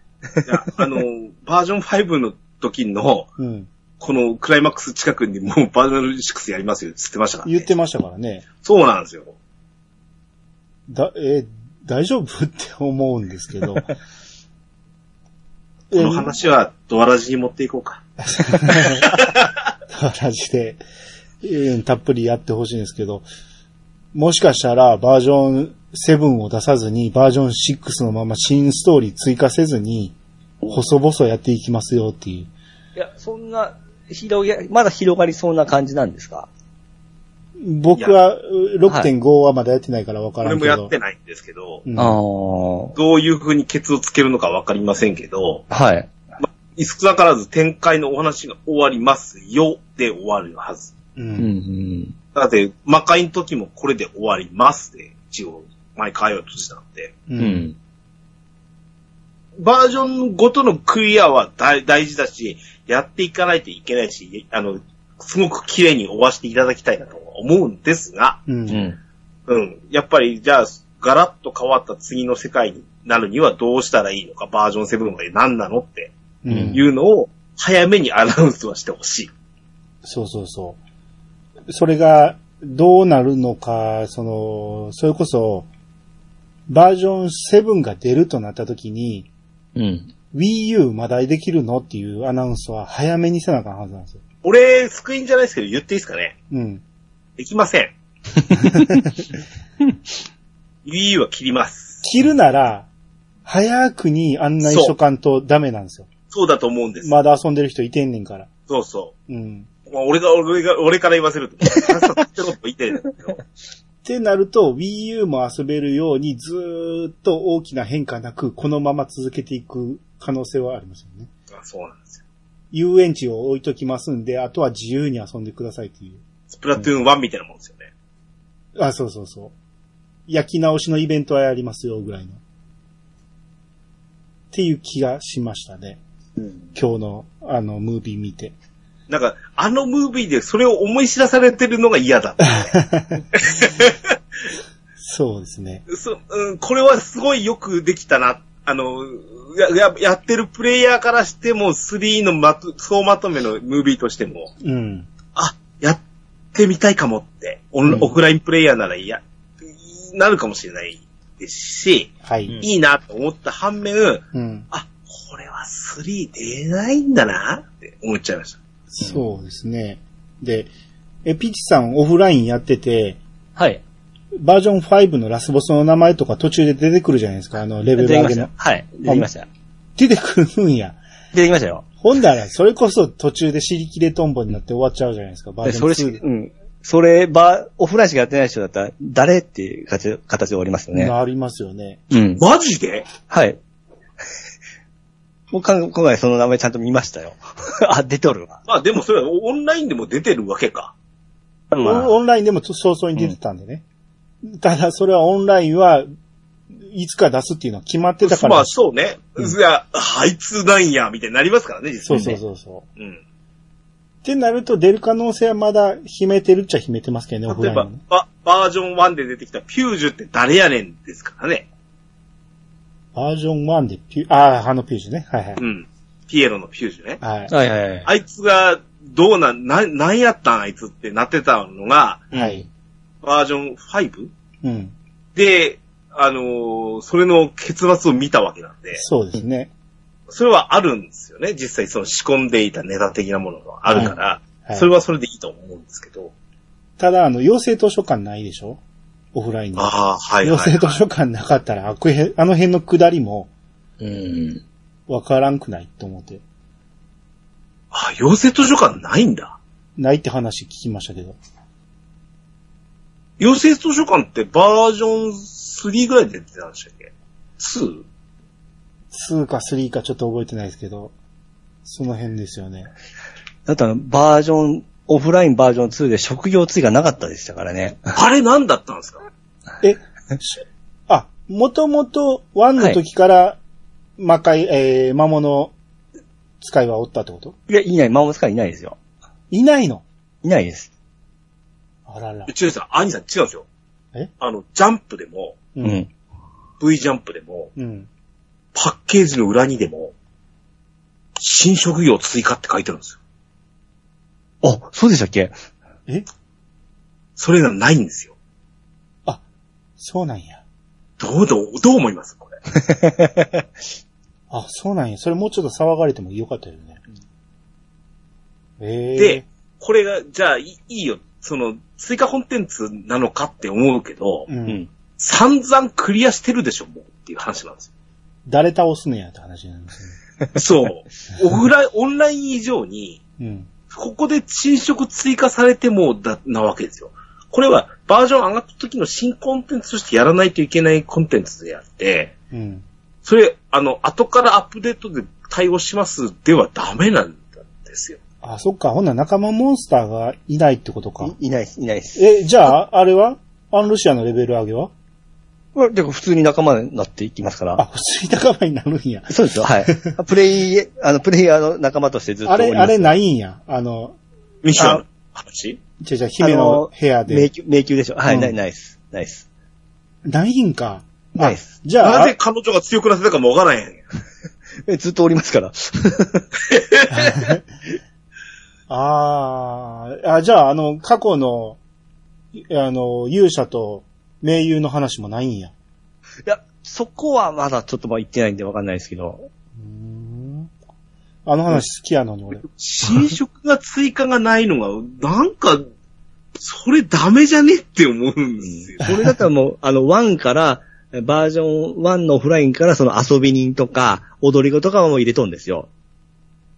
やあの、バージョン5の時の、うん。このクライマックス近くにもうバージョン6やりますよって言ってましたから、ね。言ってましたからね。そうなんですよ。だ、えー大丈夫って思うんですけど。ここの話はドアラジに持っていこうか。話で、うんたっぷりやってほしいんですけど、もしかしたらバージョン7を出さずに、バージョン6のまま新ストーリー追加せずに、細々やっていきますよっていう。いや、そんな、広げ、まだ広がりそうな感じなんですか僕はう6.5はまだやってないから分から俺んもけやど。ってないんですけど、うんああ。どういう風にケツをつけるのかわかりませんけど、はい。少なからず展開のお話が終わりますよで終わるはず。ううんん。だって、魔界の時もこれで終わりますで、一応、前変えようとしたんで。う。うんん。バージョンごとのクリアは大大事だし、やっていかないといけないし、あの、すごく綺麗に終わしていただきたいなと思うんですが、う。うんん。うん。やっぱり、じゃあ、ガラッと変わった次の世界になるにはどうしたらいいのか、バージョン7が何なのってううんんいうのを、早めにアナウンスはしてほしい。そうそうそう。それがどうなるのか、その、それこそ、バージョン7が出るとなった時に、うん。 Wii U まだできるのっていうアナウンスは早めにせなあかんはずなんですよ。俺、救いんじゃないですけど、言っていいですかねうん。できません。Wii U は切ります。切るなら、早くに案内しとかんとダメなんですよ。そうだと思うんです。まだ遊んでる人いてんねんから。そうそうん。う。まあ、俺が、俺が、俺から言わせると、観察ってこと言ってるんだけど、ってなると、Wii U も遊べるようにずーっと大きな変化なく、このまま続けていく可能性はありますよね。まあそうなんですよ。遊園地を置いときますんで、あとは自由に遊んでくださいっていう。スプラトゥーン1みたいなもんですよね。あ、そうそうそう。焼き直しのイベントはやりますよ、ぐらいの。っていう気がしましたね。今日の、あの、ムービー見て。なんか、あのムービーでそれを思い知らされてるのが嫌だ。そうですね。そうん、これはすごいよくできたな。あの、や、ややってるプレイヤーからしても、3のまと、総まとめのムービーとしても、うん。あ、やってみたいかもって、オンうんオフラインプレイヤーならいや、なるかもしれないですし、はい。うんいいなと思った反面、うん。あ、これは3出ないんだなって思っちゃいました。そうですね。で、え、ピチさんオフラインやってて、はい。バージョン5のラスボスの名前とか途中で出てくるじゃないですか、あの、レベル出てき上まげしのた。。はい。出てきました。出てくるんや。出てきましたよ。ほんだら、それこそ途中で尻切れトンボになって終わっちゃうじゃないですか、バーでジそョンれし、 2で。うん。それ、ば、オフラインしかやってない人だったら、誰っていう形形で終わりますよね。なりますよね。うん。マジではい。もうかん今回その名前ちゃんと見ましたよ。 あ、出とるわ。まあでもそれはオンラインでも出てるわけか。まあオンオンラインでも早々に出てたんでね。ただ、それはオンラインはいつか出すっていうのは決まってたかまらあ。そうね。うんいや、あいつなんや、みたいになりますからね、そ実う際そうそうね。そう。う。ん。ってなると出る可能性はまだ秘めてるっちゃ秘めてますけどね、オフ例えラインばはね。、ババージョン1で出てきたピュージュって誰やねんですからね。バージョン1でピュ、ああ、あのピュージュね。はいはい。うん。ピエロのピュージュね。はい。はいはいはい。あいつが、どうなん、な、なんやったんあいつってなってたのが、はい。バージョン 5? うん。で、あのーそれの結末を見たわけなんで、そうですね。それはあるんですよね。実際その仕込んでいたネタ的なものがあるから、はいそれはそれでいいと思うんですけど。ただ、あの、妖精図書館ないでしょオフラインで。ああ、はいはい、妖はい精図書館なかったら、あくへあの辺の下りもうん。わからんくないと思って。あ、妖精図書館ないんだ。ないって話聞きましたけど。妖精図書館ってバージョン3ぐらいで出てたんでしたっけ ?2? 2か3かちょっと覚えてないですけど、その辺ですよね。だったら、バージョン、オフラインバージョン2で職業追がなかったでしたからね。 あれ何だったんですかえ、しあ、もともと1の時から、魔界、えー、魔物使いはおったってこといや、いない、魔物使いいないですよ。いないのいないです。あらら。違うさん、兄さん違うんですよ。えあの、ジャンプでも、ううん。。 V ジャンプでも、うん。パッケージの裏にでも、新職業追加って書いてあるんですよ。あ、そうでしたっけえそれがないんですよ。そうなんや。どう、どう、どう思いますこれ。あ、そうなんや。それもうちょっと騒がれてもよかったよね。ええで、これが、じゃあ、いいいいよ。その、追加コンテンツなのかって思うけど、う。。うん散々クリアしてるでしょ、もうっていう 話なんです誰倒すねやって話になりますよ。そう。オフライン、オンライン以上に、ね。うん。ここで新色追加されてもだ、なわけですよ。これは、バージョン上がった時の新コンテンツとしてやらないといけないコンテンツであって、うん。それ、あの、後からアップデートで対応しますではダメなんですよ。あ、そっか。ほんなら仲間モンスターがいないってことか。いいないです、いないです。え、じゃあ、あれはアンルシアのレベル上げはまあでも普通に仲間になっていきますかあ、ら。普通に仲間になるんや。そうですよ、はい。プレイ、 あの、プレイヤーの仲間としてずっとあおりれ、ます。あれないんや。あの、ミッションの話じゃじゃ姫の部屋迷で。宮、迷宮でしょ。はい、うんない、ないです。ないです。ないんか。あないっすじゃなあぜ、彼女が強くなせたかもわからへん。えずっとおりますから。あーあ、じゃあ、あの、過去の、あの、勇者と盟友の話もないんや。いや、そこはまだちょっとまあ言ってないんでわかんないですけど。あの話好きやのに、俺。新色が追加がないのが、なんか、それダメじゃねって思うんですよ。それだったらも う、あの、1から、バージョン1のオフラインからその遊び人とか、踊り子とかはもう入れとんですよ。